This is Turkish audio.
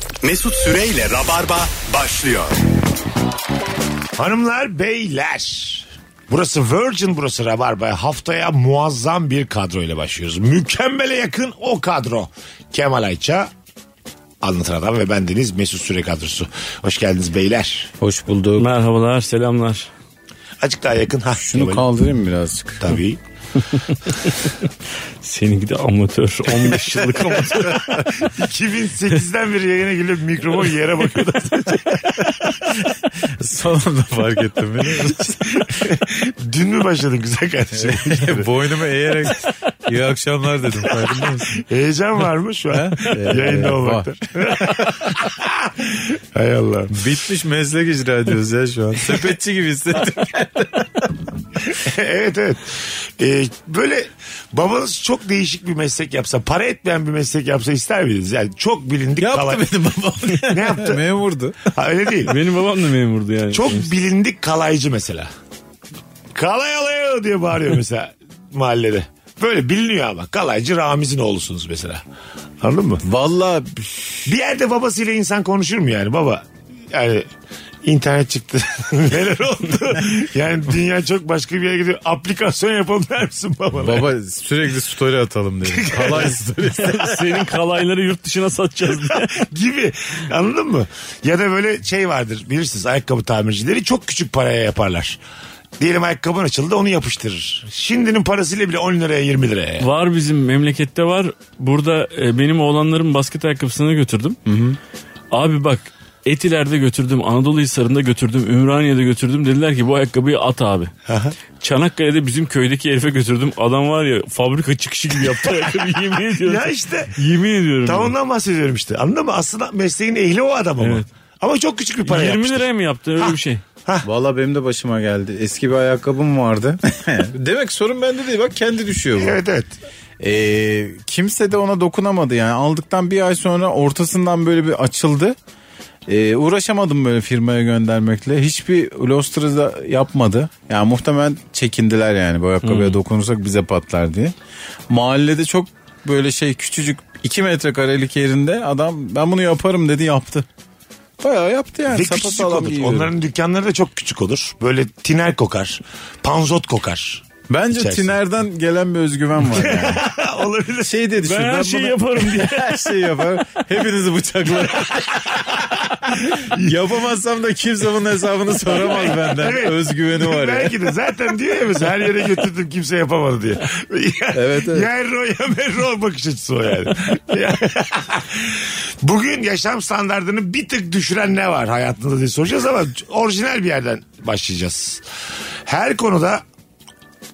Mesut Süreyle Rabarba başlıyor. Hanımlar beyler. Burası Virgin burası Rabarba. Haftaya muazzam bir kadro ile başlıyoruz. Mükemmele yakın o kadro. Kemal Ayça, Anlatan Adam ve bendeniz Mesut Süre kadrosu. Hoş geldiniz beyler. Hoş bulduk. Merhabalar, selamlar. Azıcık daha yakın. Ha, Şunu Kemal- kaldırayım birazcık. Tabii. Seninki de amatör. 15 yıllık amatör. 2008'den beri yayına geliyor mikrofon yere bakıyordu. Sonunda fark ettim. biliyor musun? Dün mü başladın güzel kardeşim? Boynumu eğerek iyi akşamlar dedim. Farkında mısın? Heyecan var mı şu an? Ee, Yayında olmakta. var. Hay Allah. Bitmiş meslek icra ediyoruz ya şu an. Sepetçi gibi hissettim. evet evet. Ee, böyle babanız çok değişik bir meslek yapsa, para etmeyen bir meslek yapsa ister miydiniz? Yani çok bilindik Yaptı kalan. benim babam. Ne yaptı? Memurdu. ha, öyle değil. Benim babam da memurdu yani. Çok bilindik kalaycı mesela. Kalay alayı diye bağırıyor mesela mahallede. Böyle biliniyor ama kalaycı Ramiz'in oğlusunuz mesela. Anladın mı? Valla Bir yerde babasıyla insan konuşur mu yani baba? Yani internet çıktı. Neler oldu? Yani dünya çok başka bir yere gidiyor. Aplikasyon yapalım der misin babana? baba sürekli story atalım dedim. Kalay story. Senin kalayları yurt dışına satacağız diye. gibi. Anladın mı? Ya da böyle şey vardır bilirsiniz ayakkabı tamircileri çok küçük paraya yaparlar. Diyelim ayakkabın açıldı onu yapıştırır. Şimdinin parasıyla bile 10 liraya 20 liraya. yani. var bizim memlekette var. Burada e, benim oğlanların basket ayakkabısını götürdüm. Abi bak Etiler'de götürdüm, Anadolu Hisarı'nda götürdüm, Ümraniye'de götürdüm. Dediler ki bu ayakkabıyı at abi. Çanakkale'de bizim köydeki herife götürdüm. Adam var ya fabrika çıkışı gibi yaptı ayakkabıyı yemin ediyorum. ya işte Yemin ediyorum. tam ya. ondan bahsediyorum işte. Anladın mı? Aslında mesleğin ehli o adam ama. Evet. Ama çok küçük bir para 20 yapmıştır. liraya mı yaptı öyle bir şey? Valla benim de başıma geldi. Eski bir ayakkabım vardı. Demek ki sorun bende değil. Bak kendi düşüyor bu. Evet evet. Ee, kimse de ona dokunamadı yani aldıktan bir ay sonra ortasından böyle bir açıldı. Ee, uğraşamadım böyle firmaya göndermekle. Hiçbir Lostra da yapmadı. Yani muhtemelen çekindiler yani bu ayakkabıya Hmm. dokunursak bize patlar diye. Mahallede çok böyle şey küçücük 2 metrekarelik yerinde adam ben bunu yaparım dedi yaptı. Bayağı yaptı yani. Ve sapasağlam küçük olur. giyiyorum. Onların dükkanları da çok küçük olur. Böyle tiner kokar. Panzot kokar. Bence İçerisinde. Tiner'den gelen bir özgüven var yani. Olabilir. şey dedi Ben her şeyi yaparım diye. her şeyi yaparım. Hepinizi bıçaklarım. Yapamazsam da kimse bunun hesabını soramaz benden. Evet. Özgüveni var ya. Belki de zaten diyor ya mesela her yere götürdüm kimse yapamadı diye. Ya- Evet, evet. Ya Erro ya Merro bakış açısı o yani. Ya- Bugün yaşam standartını bir tık düşüren ne var hayatında diye soracağız ama orijinal bir yerden başlayacağız. Her konuda